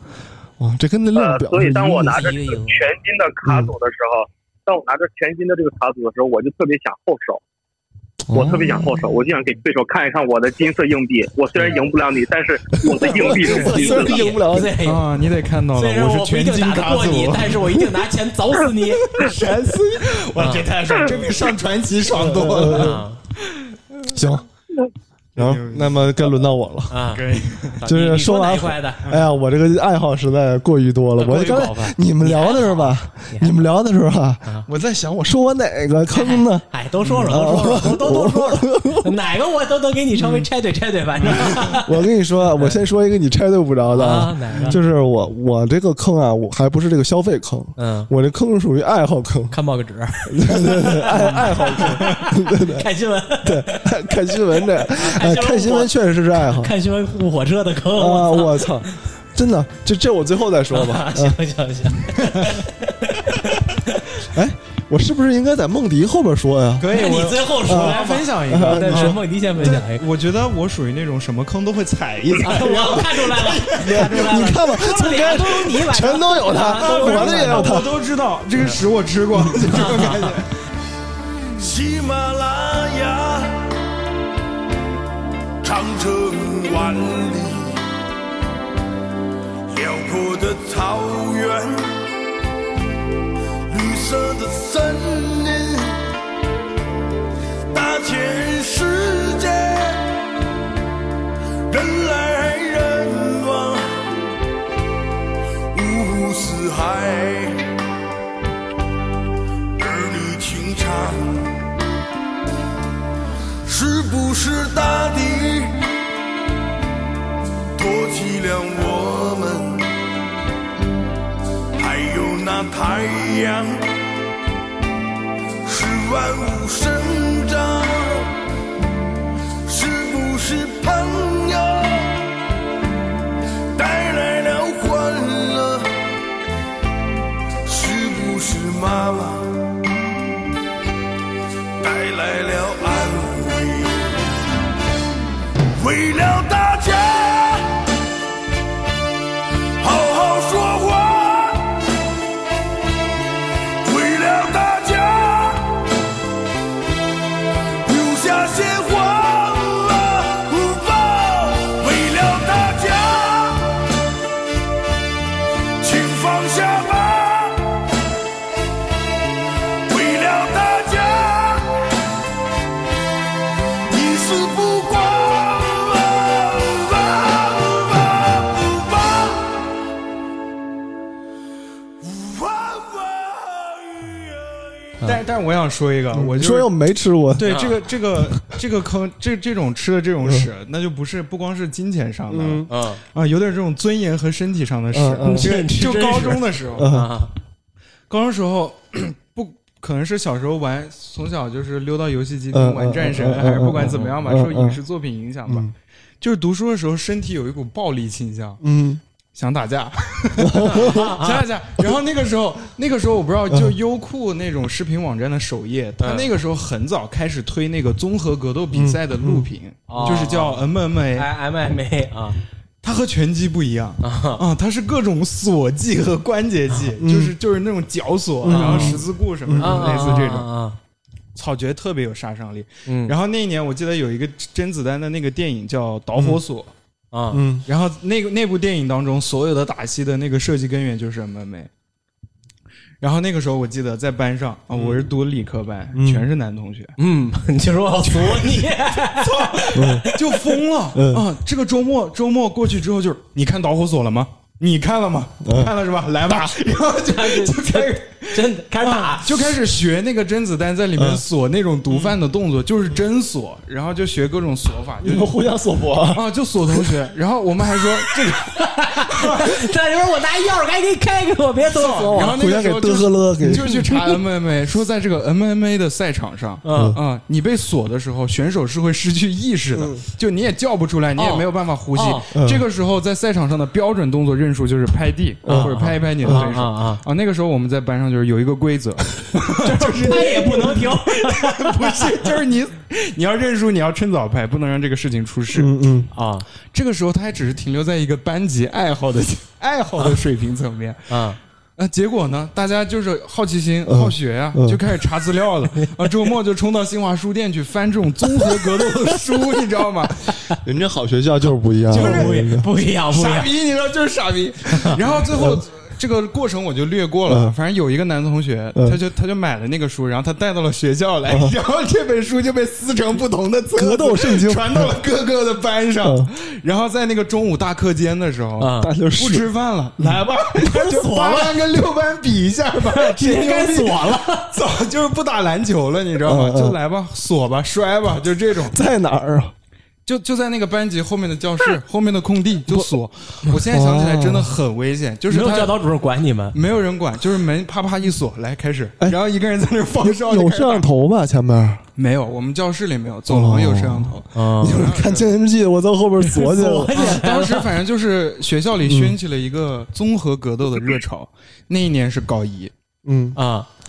哇，啊这跟那量呃，表所以当我拿是着一个这意个思全金的卡嗯组的时候，当我拿着全金的这个卡组的时候，我就特别想后手，我特别想后手，我就想给对手看一看我的金色硬币。我虽然赢不了你，但是我的硬币是金虽色然 的。赢不了 对。啊，你得看到了，虽然我是不一全定金打得卡过你组，，但是我一定拿钱凿死你。闪死！哇，这太爽，这比上传奇爽多了。啊行，然后那么该轮到我了。啊！可以，就是你你说说完哪一块的？哎呀，我这个爱好实在过于多了。过于我刚广才泛你们聊的时候吧，你们聊的时候啊，我在想我说我哪个坑呢？哎，都说说，都说说，都都说说，哪个我都能给你稍微拆对拆对，反正我跟你说啊，我先说一个你拆对不着的啊哪 个就是我我这个坑啊，我还不是这个消费坑， 嗯，我这坑是属于爱好坑 看报个纸，爱爱好坑，对 对看新闻，对，看新闻这，哎，看新闻确实是爱好 看新闻误火车的坑。啊！我我操，真的，这这我最后再说吧 操。行行行，哎，我是不是应该在梦迪后边说呀？呃可以，那你哎我呃最后我说来来分分享一个，嗯但但是是梦迪先分享一对个，我觉得我属于那种什么坑都会踩一踩。 我看出来了，看出来了，你看吧，说从了开始俩都有你，晚全上都有他， 都我这也有他我。都知道这个屎我吃过，就这种感觉。喜马拉雅，长城万里，辽阔的草原，绿色的森林，大千世界，人来人往，五湖四海。儿女情长，是不是大地托起了我们？还有那太阳，是万物生长，是不是朋友带来了欢乐？是不是妈妈？为了大家好好说话，为了大家留下鲜花。为了大家，请放下吧。为了大家，一丝不挂。哎但但是我想嗯说一个，我就说是又没吃过，啊对这个这个这个坑，这这种吃的这种屎，那就不是不光是金钱上的嗯嗯啊，有点这种尊严和身体上的屎嗯嗯。这个这就真是高中的时候，啊，高中时候不可能是小时候玩，从小就是溜到游戏机嗯厅玩战神啊嗯嗯，嗯还是不管怎么样吧，嗯嗯受影视作品影响吧嗯。就是读书的时候，身体有一股暴力倾向，嗯想打架， 想打架。然后那个时候，那个时候我不知道，就优酷那种视频网站的首页，嗯它那个时候很早开始推那个综合格斗比赛的录屏嗯，就是叫 MMA。哎 MMA 啊它和拳击不一样啊，它是各种锁技和关节技，嗯就是就是那种绞索，然后十字固什么什么类似这种。啊，草觉得特别有杀伤力。嗯然后那一年我记得有一个甄子丹的那个电影叫《导火索》，啊嗯然后那个那部电影当中所有的打戏的那个设计根源就是 MMA。然后那个时候我记得在班上啊，我是读理科班，全是男同学，嗯， 你就说我服你， 就疯了、啊！这个周末周末过去之后就是，你看《导火索》了吗？你看了吗？看了是吧？来吧， 然后就就开始。真的开始打 啊，就开始学那个甄子丹在里嗯面锁那种毒贩的动作，就是真锁，然后就学各种锁法，就互相索搏， 啊，就锁同 学。然后我们还说这个，这一会儿我拿钥匙赶紧给你开开，我别动我。 然后那个时候就互相给嘚呵勒给是你就去 查 MMA，说在这个 MMA 的赛场上，嗯啊，你被锁的时候，选手是会失去意识嗯的，就你也叫不出来，你也没有办法呼吸哦。这个时候在赛场上的标准动作认数就是拍地嗯或者拍一拍你的对手啊啊啊。那个时候我们在班上就是有一个规则，就是拍也不能停， 不 是，就是你，你要认输，你要趁早拍，不能让这个事情出事。嗯嗯啊这个时候，他还只是停留在一个班级爱好的爱好的水平层面。啊啊，结果呢，大家就是好奇心、嗯好学呀、就开始查资料了。啊，周末就冲到新华书店去翻这种综合格斗 的书，你知道吗？人家好学校就是不一样，就是我 不跟你一讲不一样，不一傻样逼，你知道，就是 傻逼。然后最后。这个过程我就略过了，嗯反正有一个男同学，他就他就买了那个书，然后他带到了学校来，然后这本书就被撕成不同的册子嗯格斗圣经嗯传到了各个的班上，然后在那个中午大课间的时候，啊！大家就是不吃饭了，来 吧，就锁八 了班跟六班比一下 吧，直接该锁了。 早就是不打篮球了，你知道吗？嗯嗯就来吧，锁吧，摔吧，就这种。在哪儿啊？就就在那个班级后面的教室，后面的空地就锁。我现在想起来真的很危险，就是没有他教导主任管你们，没有人管，就是门啪啪一锁，来开始，然后一个人在那儿啊放哨。就有开始摄打像头吧？前面没有？我们教室里没有，走廊有摄像头。啊嗯你们看《监视器》，我到后边锁去了锁。起来当时反正就是学校里掀起了一个综合格斗的热潮，那一年是高一，嗯，啊